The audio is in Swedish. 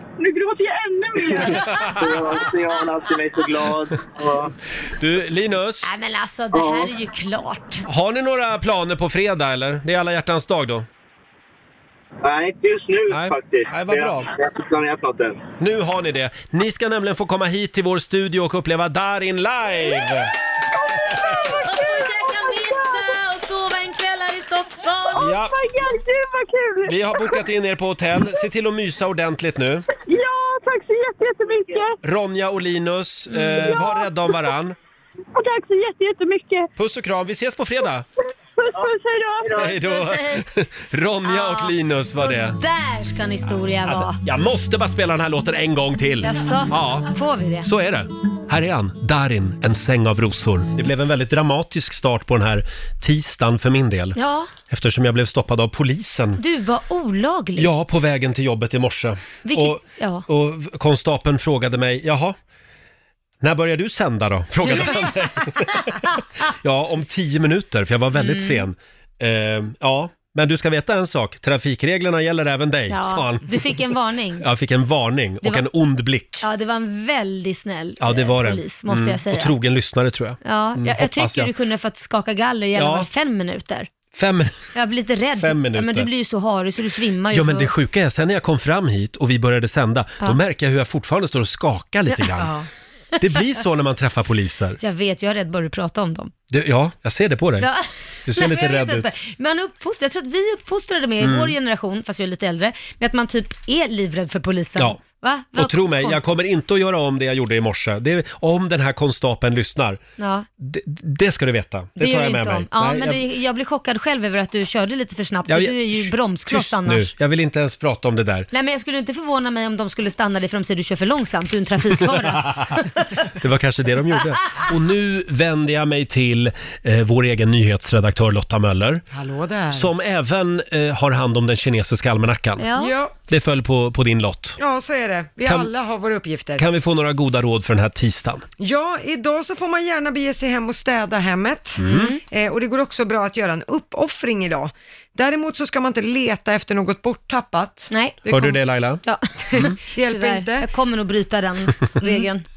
Nu gråter jag ännu mer! så, så gör hon alltid mig så glad. Och, Mm. Du Linus, Nej men alltså det här är ju klart. har ni några planer på fredag eller? Det är alla hjärtans dag då. nej, inte just nu Nej, faktiskt. nej, vad bra. Jag, jag har inte planerat något än. Nu har ni det. Ni ska nämligen få komma hit till vår studio och uppleva Darin live! Och få käka middag och sova en kväll här i Stockholm. Ja. Oh my god, gud vad kul! Vi har bokat in er på hotell. Se till att mysa ordentligt nu. Ja, tack så jätte- jättemycket! Ronja och Linus, eh, var rädda om varann. Och tack så jätte- jättemycket! Puss och kram, vi ses på fredag! Puss, puss, hejdå! Hej då! Ronja och Linus var det. Alltså, Där ska en historia vara. Jag måste bara spela den här låten en gång till. Jaså? Ja. Får vi det? Så är det. Här är han, Darin, En säng av rosor. Det blev en väldigt dramatisk start på den här tisdagen för min del. Ja, Eftersom jag blev stoppad av polisen. du var olaglig. Ja, på vägen till jobbet i morse. Vilket, Och, ja. och konstapeln frågade mig, jaha, när börjar du sända då? Frågade han mig. ja, om tio minuter, för jag var väldigt Mm. sen. Ehm, ja, men du ska veta en sak, trafikreglerna gäller även dig, sa ja. han. Du fick en varning. Jag fick en varning Det och var- en ond blick. Ja, det var en väldigt snäll Ja, det eh, var det. polis, måste Mm, jag säga. Och trogen lyssnare tror jag. Ja, Mm, jag, jag hoppas tycker jag. du kunde ha fått skaka galler i alla Ja. fall fem minuter. Fem... Jag blir lite rädd. Fem Ja, men minuter. du blir ju så harig så du svimmar ju. Ja, men så- det sjuka är, sen när jag kom fram hit och vi började sända, Ja. då märker jag hur jag fortfarande står och skakar lite grann. Det blir så när man träffar poliser. Jag vet, jag är rädd bara du pratar om dem. Du, ja, jag ser det på dig. Ja. Du ser Nej, lite men jag rädd vet ut. inte. Man uppfostrar, jag tror att vi uppfostrade med Mm. i vår generation, fast vi är lite äldre, med att man typ är livrädd för polisen. Ja. Va? Vad Och tro mig, jag konstigt. kommer inte att göra om det jag gjorde i morse. Det, om den här konstapeln lyssnar, Ja. det, det ska du veta. Det, tar gör jag du med inte mig. om. Ja, Nej, men jag- det, jag blir chockad själv över att du körde lite för snabbt, Ja, för jag- du är ju bromskloss Tyst nu, annars. jag vill inte ens prata om det där. Nej men jag skulle inte förvåna mig om de skulle stanna dig för de säger du kör för långsamt, du är en trafikfara. Det var kanske det de gjorde. Och nu vänder jag mig till eh, vår egen nyhetsredaktör Lotta Möller. Hallå där. Som även eh, har hand om den kinesiska almanackan. Ja. Ja. Det föll på, på din lott. Ja, så är det. Vi Kan- alla har våra uppgifter. Kan vi få några goda råd för den här tisdagen? Ja, idag så får man gärna bege sig hem och städa hemmet. Mm. Eh, och det går också bra att göra en uppoffring idag. Däremot så ska man inte leta efter något borttappat. Mm. Nej. Hörde du det Laila? Mm. Ja. Det hjälper Tyvärr. inte. Jag kommer nog bryta den regeln.